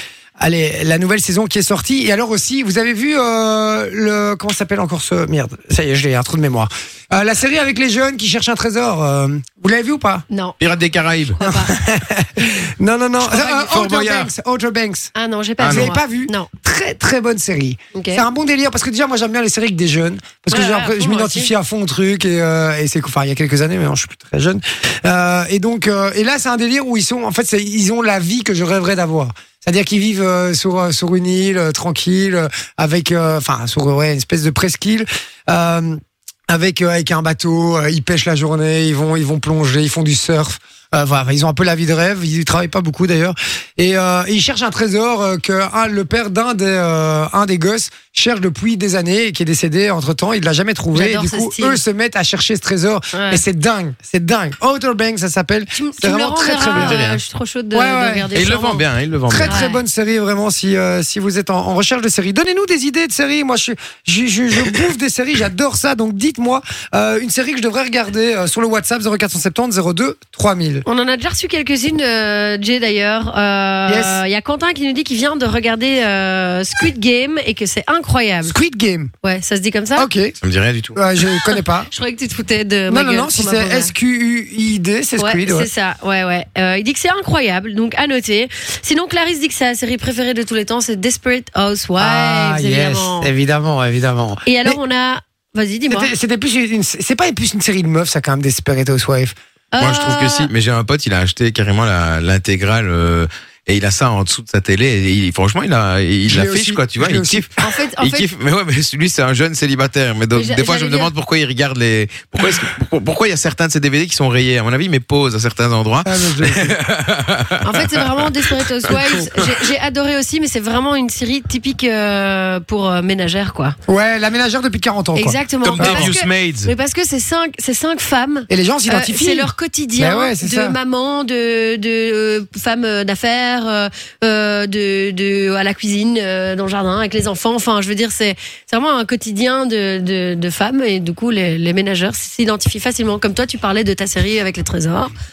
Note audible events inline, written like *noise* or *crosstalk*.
Allez, la nouvelle saison qui est sortie. Et alors aussi, vous avez vu euh, le comment ça s'appelle encore ce merde Ça y est, je l'ai un trou de mémoire. Euh, la série avec les jeunes qui cherchent un trésor. euh, vous l'avez vu ou pas Non. Pirates des Caraïbes. Ah, pas. Non, non, non. crois pas Euh, qu'il faut Outer Boyard. Banks. Outer Banks. Ah non, j'ai pas Ah vu. vous l'avez moi. pas vu Non. Très très bonne série. Ok. C'est un bon délire parce que déjà moi j'aime bien les séries avec des jeunes parce que Ouais, j'ai ouais, l'impression- à je fond, moi m'identifie à fond au truc et, euh, et c'est enfin il y a quelques années mais non, je suis plus très jeune Euh, et donc euh, et là c'est un délire où ils sont en fait c'est- ils ont la vie que je rêverais d'avoir c'est-à-dire qu'ils vivent euh, sur euh, sur une île euh, tranquille euh, avec euh, enfin sur euh, ouais, une espèce de presqu'île euh, avec euh, avec un bateau euh, ils pêchent la journée ils vont ils vont plonger ils font du surf euh, voilà, ils ont un peu la vie de rêve, ils travaillent pas beaucoup d'ailleurs. Et, euh, et ils cherchent un trésor euh, que un- le père d'un des, euh, un des gosses cherche depuis des années et qui est décédé entre temps, il l'a jamais trouvé. Et J'adore du ce coup, style. eux se mettent à chercher ce trésor. Ouais. Et c'est dingue, c'est dingue. Outer Banks, ça s'appelle. Tu, m- C'est tu me le vraiment très, très renverras, bien. euh, je suis trop chaude de, Ouais, de ouais. regarder. Et il le sûrement. vend bien, il le vend Très bien. très Ouais. bonne série vraiment si euh, si vous êtes en, en recherche de séries donnez-nous des idées de séries moi je suis je, je, je bouffe des séries j'adore ça donc dites-moi euh, une série que je devrais regarder euh, sur le WhatsApp 0470 02 3000 On en a déjà reçu quelques-unes, euh, Jay d'ailleurs. Euh, Il Yes. y a Quentin qui nous dit qu'il vient de regarder euh, Squid Game et que c'est incroyable. Ah. Squid Game Ouais, ça se dit comme ça ok Ça me dit rien du tout. Ouais, je connais *laughs* pas Je croyais que tu te foutais de ma Non, non, gueule non, sur si ma c'est pauvre. S-Q-U-I-D, c'est Ouais, Squid. c'est ouais. ça, ouais, ouais. Euh, il dit que c'est incroyable, donc à noter. Sinon, Clarisse dit que sa série préférée de tous les temps, c'est Desperate Housewives, évidemment. Ah, évidemment, évidemment. Et alors, on a. Vas-y, dis-moi. Eh C'était- C'était plus une, c'est pas plus une série de meufs, ça quand même, Desperate Housewives. Moi, je trouve que si. Euh, Mais j'ai un pote, il a acheté carrément la- l'intégrale. euh, Et il a ça en dessous de sa télé. Et il- franchement, il a, il Je l'ai l'affiche aussi. quoi, tu vois. Je l'ai Il aussi. kiffe, En fait, en il fait, kiffe. Mais ouais, mais lui, c'est un jeune célibataire. Mais donc, Mais j'a- des fois, je me j'allais demande pourquoi il regarde les, pourquoi est-ce que- pourquoi pourquoi il y a certains de ces DVD qui sont rayés. À mon avis, mais pause à certains endroits. Ah, En fait, c'est vraiment *laughs* Desperate Housewives. J'ai- J'ai adoré aussi, mais c'est vraiment une série typique euh, pour euh, ménagères, quoi. ouais, la ménagère depuis 40 ans. quoi. Exactement. Comme mais, des parce Views que, Maids. mais parce que c'est cinq, c'est cinq femmes. Et les gens euh, s'identifient. c'est leur quotidien Bah ouais, c'est de ça. maman, de, de euh, femme euh, d'affaires, euh, euh, de, de à la cuisine, euh, dans le jardin, avec les enfants. Enfin, je veux dire, c'est c'est vraiment un quotidien de, de, de femmes et du coup, les, les ménageurs s'identifient facilement. Comme toi, tu parlais de ta série avec les trésors.